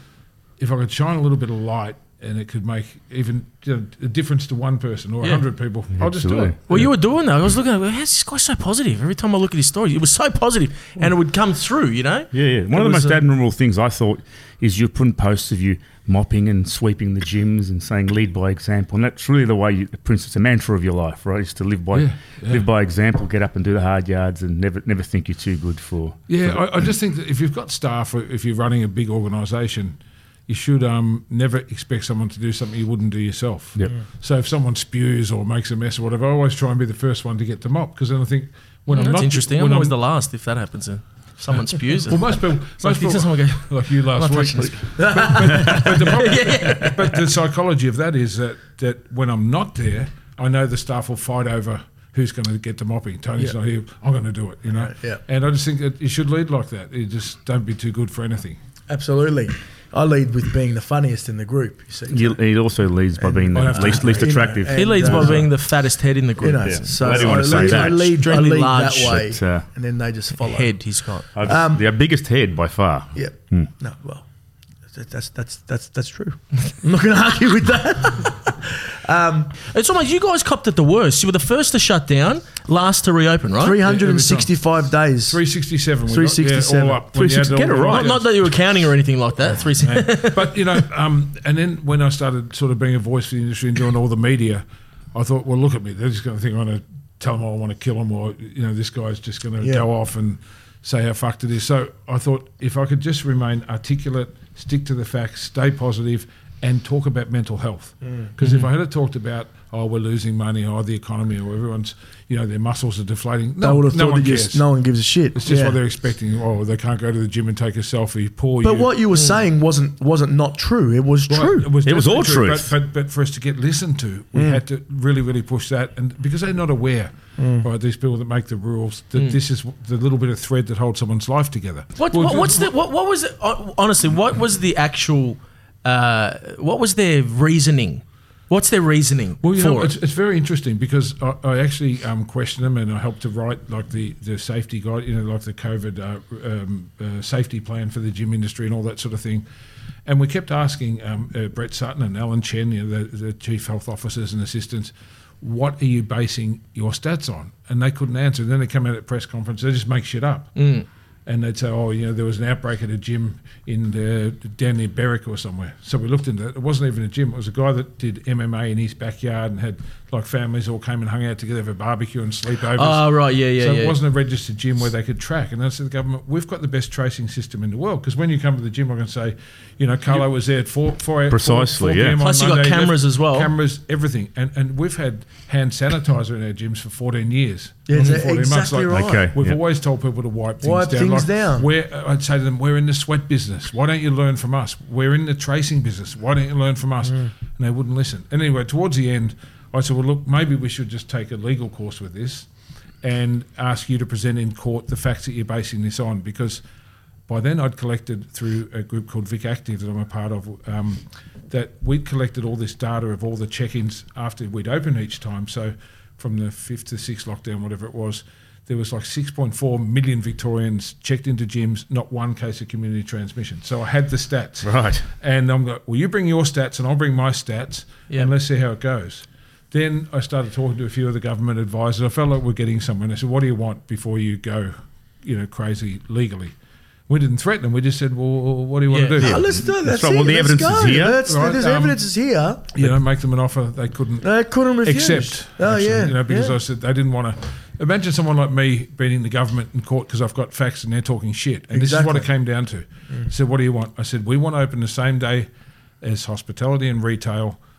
if I could shine a little bit of light, and it could make even you know, a difference to one person or a Yeah. hundred people, I'll just do it. Absolutely. Well, you were doing that. I was looking at, how's this guy so positive? Every time I look at his story, it was so positive and it would come through, you know? Yeah, yeah. One It of the was, most uh, admirable things I thought is you're putting posts of you mopping and sweeping the gyms and saying lead by example, and that's really the way. You, for instance, a mantra of your life, right? Is to live by live by example, get up and do the hard yards, and never never think you're too good for. Yeah, I, I just think that if you've got staff, or if you're running a big organisation, you should um, never expect someone to do something you wouldn't do yourself. Yep. So if someone spews or makes a mess or whatever, I always try and be the first one to get them up because then I think when I'm That's not interesting. when I'm always the last if that happens. And someone spews it. well, most people, like, most this people, is someone go- like you last I'm not week. touching this. But the, problem, yeah. but the psychology of that is that, that when I'm not there, I know the staff will fight over who's going to get the mopping. Tony's not here. I'm going to do it. You know. Yeah. And I just think that you should lead like that. You just don't be too good for anything. Absolutely. I lead with being the funniest in the group. You see. You, it also leads by being I'd the have to least, agree. least You know, attractive. and- He leads by Yeah. being the fattest head in the You group. know, Yeah. so Glad you I, wanna say lead, that. I lead, I Extremely lead large that way, shit, uh, and then they just follow. Head he's got. I've- Um, the biggest head by far. Yeah. Hmm. No. Well, that- that's that's that's that's true. I'm not going to argue with that. It's almost, you guys copped it the worst. You were the first to shut down, last to reopen, right? 365 days. 367. we got, 367. yeah, all up. when you had 360 get all it the right. Not, volumes. not that you were counting or anything like that. 360. but you know, um, and then when I started sort of being a voice for the industry and doing all the media, I thought, well, look at me. They're just going to think I'm going to tell them I want to kill them, or you know, this guy's just going to Yeah. go off and say how fucked it is. So I thought if I could just remain articulate, stick to the facts, stay positive, and talk about mental health, Mm. because if I Mm-hmm. had have talked about oh we're losing money, or the economy, or everyone's you know their muscles are deflating, I no, would have no thought one that you- cares. no one gives a shit. It's just Yeah. what they're expecting. Oh, they can't go to the gym and take a selfie. Poor But you. Hmm. what you were saying wasn't wasn't not true. It was Right, true. Mm. It was, It was definitely all true. truth. But, but, but for us to get listened to, we had to really, really push that. And because they're not aware, Mm. right, these people that make the rules, that Mm. this is the little bit of thread that holds someone's life together. What, Well, what, what's the what, what uh, was it, hon- honestly? What was the actual? Uh, what was their reasoning? What's their reasoning Well, you for know, it? it's, it's very interesting because I, I actually um, questioned them and I helped to write like the, the safety guide, you know, like the COVID uh, um, uh, safety plan for the gym industry and all that sort of thing. And we kept asking um, uh, Brett Sutton and Alan Chen, you know, the, the chief health officers and assistants, what are you basing your stats on? And they couldn't answer. And then they come out at press conference, they just make shit up. Mm. And they'd say, oh, you know, there was an outbreak at a gym in the, down near Berwick or somewhere. So we looked into it. It wasn't even a gym. It was a guy that did MMA in his backyard and had like families all came and hung out together for barbecue and sleepovers. Oh, right, yeah, yeah, So yeah. it wasn't a registered gym where they could track. And I said to the government, we've got the best tracing system in the world because when you come to the gym, I can say, you know, Carlo was there at 4, 4 Precisely, 4 yeah. PM on Plus you've got Monday, cameras as well. Cameras, everything. And, and we've had hand sanitizer in our gyms for 14 years. Yeah, Not for it's exactly right. Okay. We've yeah. always told people to wipe things Wipe down. things down. We're, I'd say to them, we're in the sweat business. Why don't you learn from us? We're in the tracing business. Why don't you learn from us? Mm. And they wouldn't listen. And anyway, towards the end, I said, well, look, maybe we should just take a legal course with this and ask you to present in court the facts that you're basing this on because by then I'd collected through a group called Vic Active that I'm a part of um, that we'd collected all this data of all the check-ins after we'd open each time. So from the fifth to sixth lockdown, whatever it was, there was like 6.4 million Victorians checked into gyms, not one case of community transmission. So I had the stats. Right. And I'm like, well, you bring your stats and I'll bring my stats Yeah. and let's see how it goes. Then I started talking to a few of the government advisors. I felt like we're getting somewhere. And I said, what do you want before you go, you know, crazy legally? We didn't threaten them. We just said, well, what do you want Yeah. to do? Oh, let's do it. That's right. it. Well, the Let's evidence go. is here. That's, Right, There's um, evidence is here. You know, make them an offer. They couldn't They couldn't refuse. accept. Oh actually, yeah. You know, because yeah. I said they didn't want to. Imagine someone like me beating the government in court because I've got facts and they're talking shit. And this is what Exactly. Mm. it came down to. So what do you want? I said we want to open the same day as hospitality and retail.